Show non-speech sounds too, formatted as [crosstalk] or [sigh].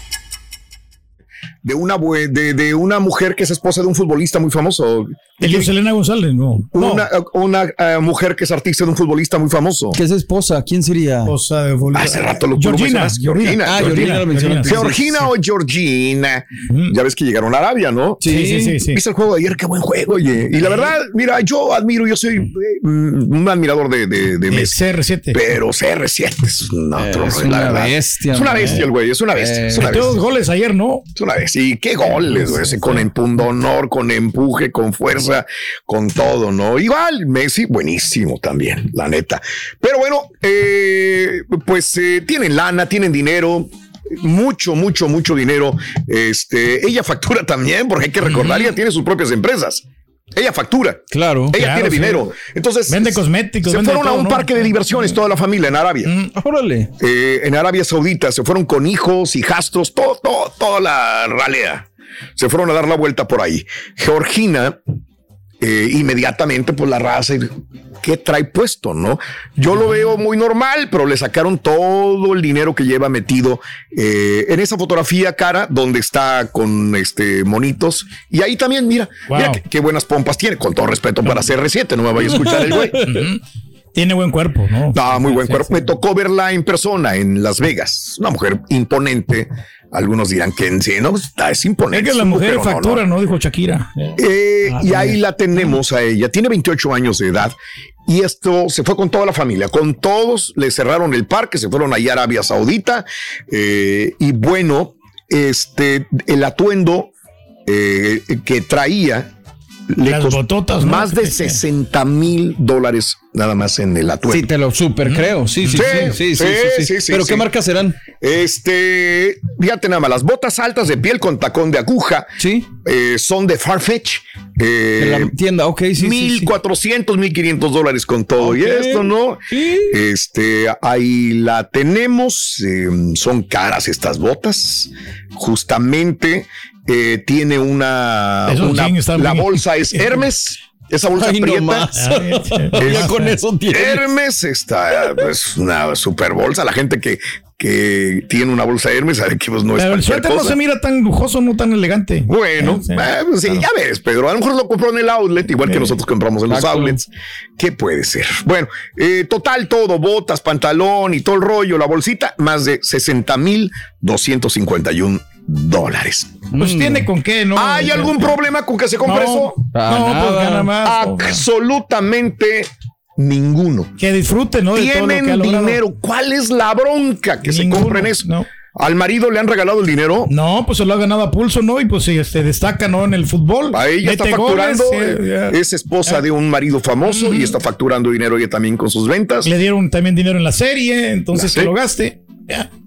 De una, bue- de, de una mujer que es esposa de un futbolista muy famoso. ¿El de Selena González? No. Una, una, eh, mujer que es artista de un futbolista muy famoso. ¿Qué es esposa? ¿Quién sería? Cosa de futbolista. Hace rato lo tú lo Georgina, mencionaste, Georgina. Georgina. Ah, Georgina lo mencionaste. Georgina. Georgina o Georgina. Ya ves que llegaron a Arabia, ¿no? Sí, sí, sí. sí. ¿Viste el juego de ayer? Qué buen juego, oye. Y la verdad, mira, yo admiro, yo soy eh, un admirador de, de, de Eh, Messi. CR7. Pero CR7 es un otro, Es la una verdad. bestia, Es una man. eh. bestia el güey, es una bestia. es una Metió dos bestia. goles ayer, ¿no? Es una bestia. Y qué goles, güey. ese Con honor, con empuje, con fuerza, con todo, ¿no? Igual, Messi, buenísimo también, la neta. Pero bueno, eh, pues eh, tienen lana, tienen dinero. Mucho, mucho, mucho dinero. Este, ella factura también, porque hay que recordar, ella tiene sus propias empresas. Ella factura. Claro. Ella Claro, tiene sí. dinero. Entonces. Vende cosméticos, Se vende fueron a todo, un ¿no? parque de diversiones toda la familia en Arabia. Mm, Órale. Eh, en Arabia Saudita se fueron con hijos, hijastros, todo, todo, toda la ralea. Se fueron a dar la vuelta por ahí. Georgina, eh, inmediatamente, pues la raza, y, ¿qué trae puesto? No, yo lo veo muy normal, pero le sacaron todo el dinero que lleva metido eh, en esa fotografía cara donde está con este monitos. Y ahí también, mira, Wow. mira qué, qué buenas pompas tiene, con todo respeto para CR7, no me vaya a escuchar el güey. Tiene buen cuerpo, ¿no? No, Ah, muy buen cuerpo. eh. Me tocó verla en persona en Las Vegas. Una mujer imponente. Algunos dirán que en sí, no, pues, está- es Es que imponente. la es un mujer mujerón, no, factura, no. ¿no? Dijo Shakira. Eh, Ah, y también. ahí la tenemos a ella. Tiene 28 años de edad. Y esto se fue con toda la familia, con todos. Le cerraron el parque, se fueron allá a Arabia Saudita. eh, y bueno, este, el atuendo eh, que traía. Le Las costó bototas, ¿no? [laughs] más de 60 mil dólares nada más en el atuendo. Sí, te lo super creo. Sí, sí, Sí, sí. sí, sí, sí, sí, sí. sí, sí, Pero sí. ¿qué marcas serán? Este, fíjate nada más, las botas altas de piel con tacón de aguja Sí. eh, son de Farfetch. eh, De la tienda, ok, sí, sí, sí. 1400, 1500 dólares con todo y Ok. esto, ¿no? Sí. Este, ahí la tenemos. eh, son caras estas botas. Justamente eh, tiene una. Eso una- sí, está la muy- bolsa [laughs] es Hermes. Esa bolsa Ay, no prieta. más. Ah, [laughs] Es- Ya con eso tiene. Hermes está, es una super bolsa. La gente que, que tiene una bolsa Hermes sabe que pues, no es Pero el cualquier suéter no cosa. se mira tan lujoso, no tan elegante. bueno, eh, pues, sí, ya ves, Pedro. A lo mejor lo compró en el outlet, igual que nosotros compramos en los Exacto. outlets. ¿Qué puede ser? Bueno, eh, total todo, botas, pantalón y todo el rollo, la bolsita, más de 60 mil 251 dólares. Pues tiene con qué, ¿no? Este, ¿Hay algún problema con que se No, compre eso? Para no, pues nada. gana más. Ah, hombre. Absolutamente ninguno. Que disfrute, ¿no? De todo lo que ha tienen logrado. dinero. ¿Cuál es la bronca que se Ninguno, compren eso? no. Al marido le han regalado el dinero. No, pues se lo ha ganado a pulso, ¿no? Y pues sí, este, destaca, ¿no? En el fútbol. Ahí ya está Mete goles, facturando. eh, eh, es esposa de un marido famoso y está facturando dinero ella también con sus ventas. Le dieron también dinero en la serie, entonces La que lo gaste. Ya.